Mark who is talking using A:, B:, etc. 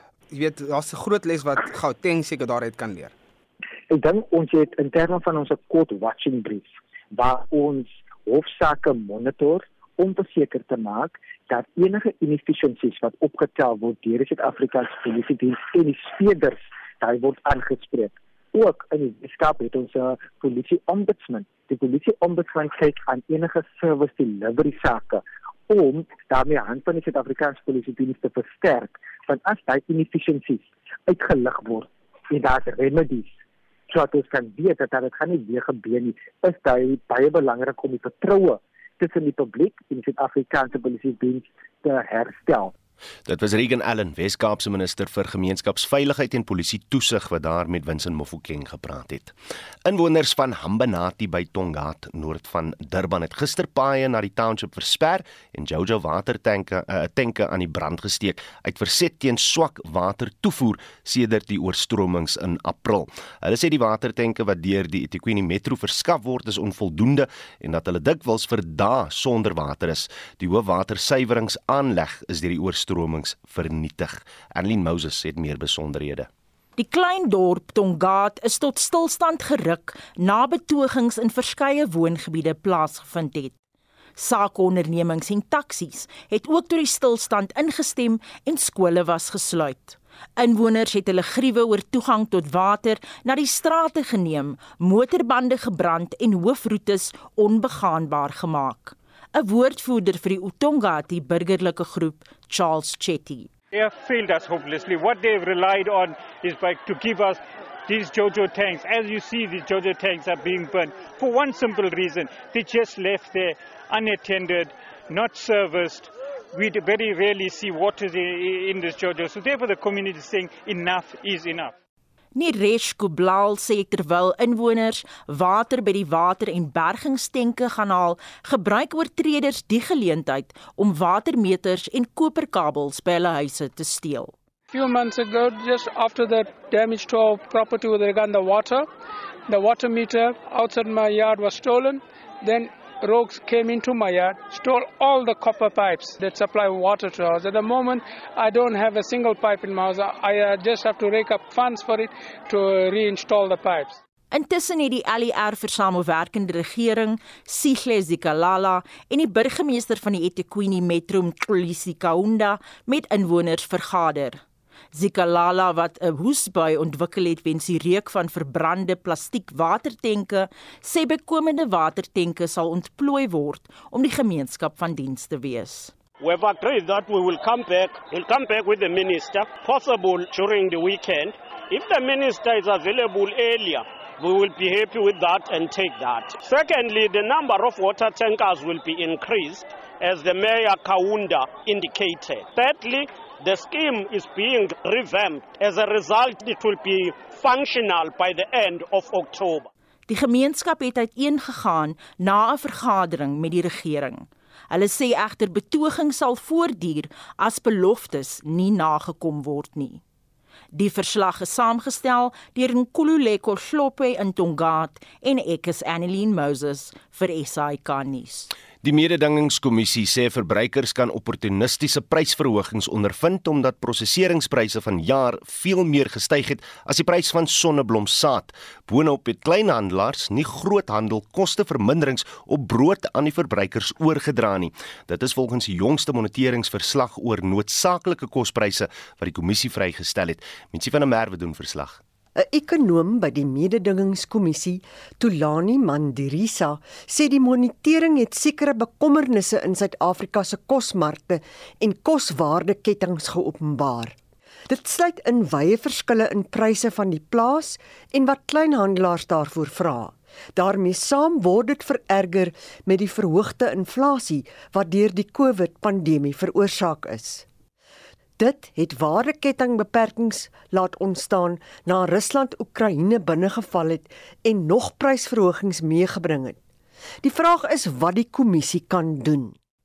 A: Jy weet, daar's 'n groot les wat Gauteng seker daaruit kan leer.
B: Ek dink ons het in terme van ons court watching brief waar ons hofsaake monitor om verseker te maak dat enige inefficiencies wat opgetel word deur die Suid-Afrikaanse Polisie Diens en die speders, daai word aangespreek ook in die wetenskap het ons 'n polisie ombudsman. Die polisie ombudsman kyk aan enige service delivery sake om daarmee hand van die Suid-Afrikaanse polisie diens te versterk van as daai inefficiencies uitgelig word en daar remedies sodat ons kan weet dat dit gaan nie weer gebeur nie. Is dit baie belangrik om die vertroue tussen die publiek en die Suid-Afrikaanse polisie diens te herstel.
C: Dit was Regan Allen, Wes-Kaapse minister vir gemeenskapsveiligheid en polisie toesig wat daar met Winsin Mofokeng gepraat het. Inwoners van Hambanati by Tongaat, noord van Durban, het gister paaie na die township versper en Jojo watertanke uh, tanke aan die brand gesteek uit verset teen swak watertoevoer sedert die oorstromings in April. Hulle sê die watertanke wat deur die eThekwini Metro verskaf word is onvoldoende en dat hulle dikwels vir dae sonder water is. Die hoofwatersuiweringsaanleg is deur die oorstromings oorstromings vernietig. Annelien Moses het meer besonderhede.
D: Die klein dorp Tongaat is tot stilstand geruk na betogings in verskeie woongebiede plaasgevind het. Saakondernemings en taksies het ook tot die stilstand ingestem en skole was gesluit. Inwoners het hulle gruwe oor toegang tot water na die strate geneem, motorbande gebrand en hoofroetes onbegaanbaar gemaak. 'n Woordvoerder vir die Utongati burgerlike groep, Charles Chetty.
E: They have failed us hopelessly. What they've relied on is by to give us these Jojo tanks. As you see, the Jojo tanks are being burned for one simple reason. They just left there unattended, not serviced. We very rarely see water in this Jojo. So therefore the community is saying enough is enough.
D: Niresh Kublal sê terwyl inwoners water by die water en bergingstenke gaan haal, gebruik oortreders die geleentheid om watermeters en koperkabels by hulle huise te steel.
F: Few months ago just after the damage to our property with regard the water, the water meter outside my yard was stolen. Then rogues came into my yard, stole all the copper pipes that supply water to us. At the moment, I don't have a single pipe in my house. I uh, just have to rake up funds for it to reinstall the pipes.
D: Intussen het die ALR vir samewerkende regering, Sihle Zikalala en die burgemeester van die eThekwini Metro, Xolisi Kaunda, met inwoners vergader. Zikalala wat 'n hoesbui ontwikkel het weens die reuk van verbrande plastiek watertenke, sê bykomende watertenke sal ontplooi word om die gemeenskap van diens te wees.
G: We have agreed that we will come back. We'll come back with the minister, possible during the weekend. If the minister is available earlier, we will be happy with that and take that. Secondly, the number of water tankers will be increased, as the Mayor Kaunda indicated. Thirdly, The scheme is being revamped. As a result, it will be functional by the end of October.
D: Die gemeenskap het uiteengegaan na 'n vergadering met die regering. Hulle sê egter betoging sal voortduur as beloftes nie nagekom word nie. Die verslag is saamgestel deur Nkululeko Hlophe in Tongaat en ek is Annelien Moses vir SAK nuus.
C: Die mededingingskommissie sê verbruikers kan opportunistiese prysverhogings ondervind omdat prosesseringspryse van jaar veel meer gestyg het as die prys van sonneblomsaad. Boonop het kleinhandelaars nie groothandelkosteverminderings op brood aan die verbruikers oorgedra nie. Dit is volgens die jongste moniteringsverslag oor noodsaaklike kospryse wat die kommissie vrygestel het. Mensie van der Merwe doen verslag.
H: 'n Ekonom by die mededingingskommissie, Tulani Mandirisa, sê die monitering het sekere bekommernisse in Suid-Afrika se kosmarkte en koswaardeketTINGS geopenbaar. Dit sluit in wye verskille in pryse van die plaas en wat kleinhandelaars daarvoor vra. daarmee saam word dit vererger met die verhoogde inflasie wat deur die COVID-pandemie veroorsaak is. Dit het ware kettingbeperkings laat ontstaan na Rusland Oekraïne binnegeval het en nog prysverhogings meegebring het. Die vraag is wat die kommissie kan doen.